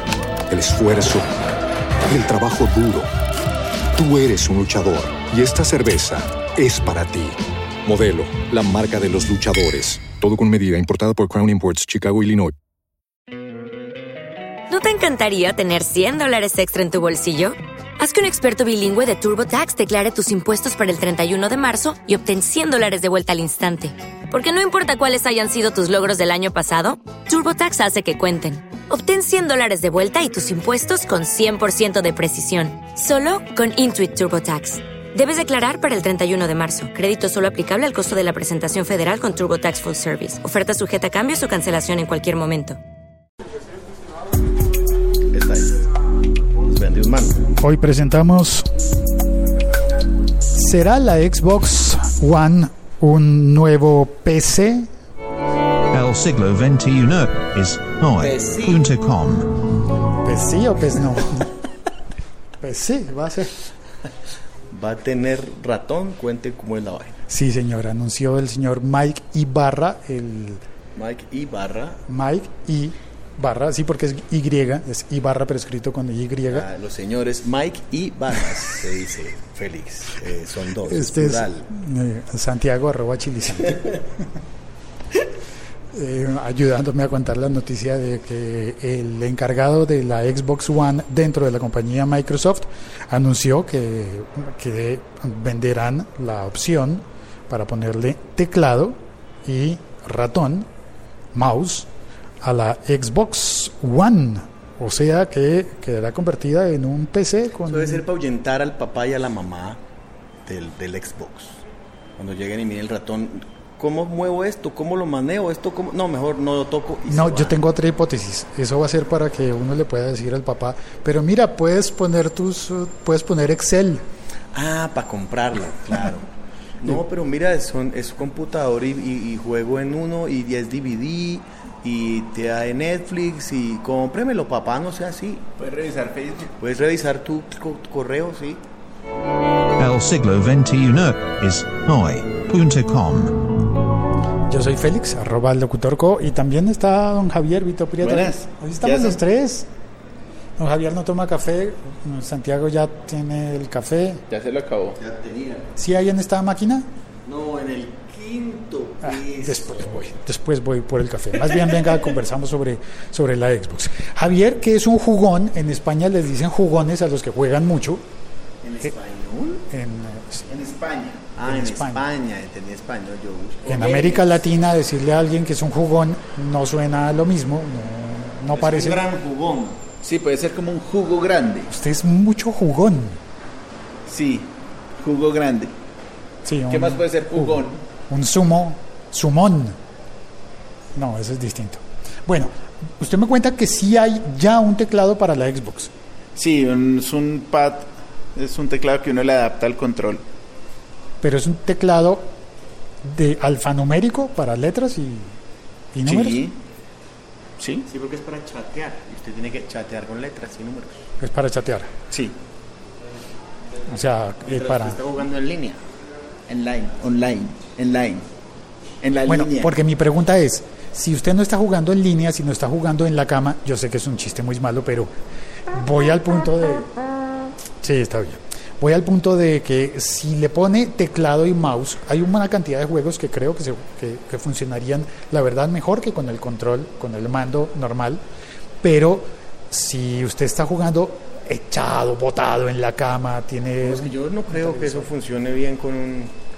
el esfuerzo, el trabajo duro. Tú eres un luchador y esta cerveza es para ti. Modelo, la marca de los luchadores. Todo con medida, importada por Crown Imports, Chicago, Illinois. ¿No te encantaría tener 100 dólares extra en tu bolsillo? Haz que un experto bilingüe de TurboTax declare tus impuestos para el 31 de marzo y obtén 100 dólares de vuelta al instante. Porque no importa cuáles hayan sido tus logros del año pasado, TurboTax hace que cuenten. Obtén 100 dólares de vuelta y tus impuestos con 100% de precisión. Solo con Intuit TurboTax. Debes declarar para el 31 de marzo. Crédito solo aplicable al costo de la presentación federal con TurboTax Full Service. Oferta sujeta a cambios o cancelación en cualquier momento. Hoy presentamos ¿Será la Xbox One un nuevo PC? El siglo XXI es hoy.com. ¿Pues sí o pues no? pues sí, va a ser. Va a tener ratón, cuente cómo es la vaina. Sí, señor, anunció el señor Mike Ibarra, el Mike Ibarra. Mike I barra, sí, porque es Y, es Ibarra, pero escrito con Y. Ah, los señores Mike y Barras, se dice Félix. Eh, son dos. Este es, eh, Santiago arroba chilisante. eh, ayudándome a contar la noticia de que el encargado de la Xbox One dentro de la compañía Microsoft anunció que, que venderán la opción para ponerle teclado y ratón, mouse, a la Xbox One. O sea que quedará convertida en un PC con... Eso debe ser para ahuyentar al papá y a la mamá del, del Xbox. Cuando lleguen y miren el ratón, ¿cómo muevo esto? ¿Cómo lo manejo? ¿Esto cómo? No, mejor no lo toco. Y no, yo tengo otra hipótesis. Eso va a ser para que uno le pueda decir al papá, pero mira, puedes poner tus, puedes poner Excel. Ah, para comprarlo, claro. no, pero mira, son, es computador y, y, y juego en uno y es DVD y te da de Netflix y cómpremelo, papá, no sea así. Puedes revisar Facebook. Puedes revisar tu, tu correo, sí. El siglo XXI es hoy.com. Yo soy Félix, arroba el locutorco, y también está don Javier Vito Prieto. Buenas. Hoy estamos los tres. Don Javier no toma café, Santiago ya tiene el café. Ya se lo acabó. Ya tenía. ¿Sí hay en esta máquina? No, en el quinto Ah, después voy, después voy por el café. Más bien venga, conversamos sobre, sobre la Xbox. Javier, que es un jugón, en España les dicen jugones a los que juegan mucho. ¿En español? En, En España. Ah, En en, España. España. entendí español yo. en América Latina decirle a alguien que es un jugón no suena a lo mismo, no, no Es parece... un gran jugón. Sí, puede ser como un jugo grande. Usted es mucho jugón. Sí, jugo grande. Sí, ¿Qué más puede ser jugón? Un sumo, sumón. No, eso es distinto. Bueno, usted me cuenta que sí hay ya un teclado para la Xbox. Sí, un- es un pad, es un teclado que uno le adapta al control. pero es un teclado de alfanumérico para letras y, y números. Sí. Sí, Sí, porque es para chatear. Y usted tiene que chatear con letras y números. Es para chatear. sí. O sea, eh, para... usted está jugando en línea. Online, online, online. En la Bueno, línea. porque mi pregunta es, si usted no está jugando en línea, si no está jugando en la cama, yo sé que es un chiste muy malo, pero voy al punto de... Sí, está bien. Voy al punto de que si le pone teclado y mouse, hay una cantidad de juegos que creo que, se- que- que funcionarían, la verdad, mejor que con el control, con el mando normal, pero si usted está jugando echado, botado en la cama, tiene... Es que yo no creo que eso funcione bien con un,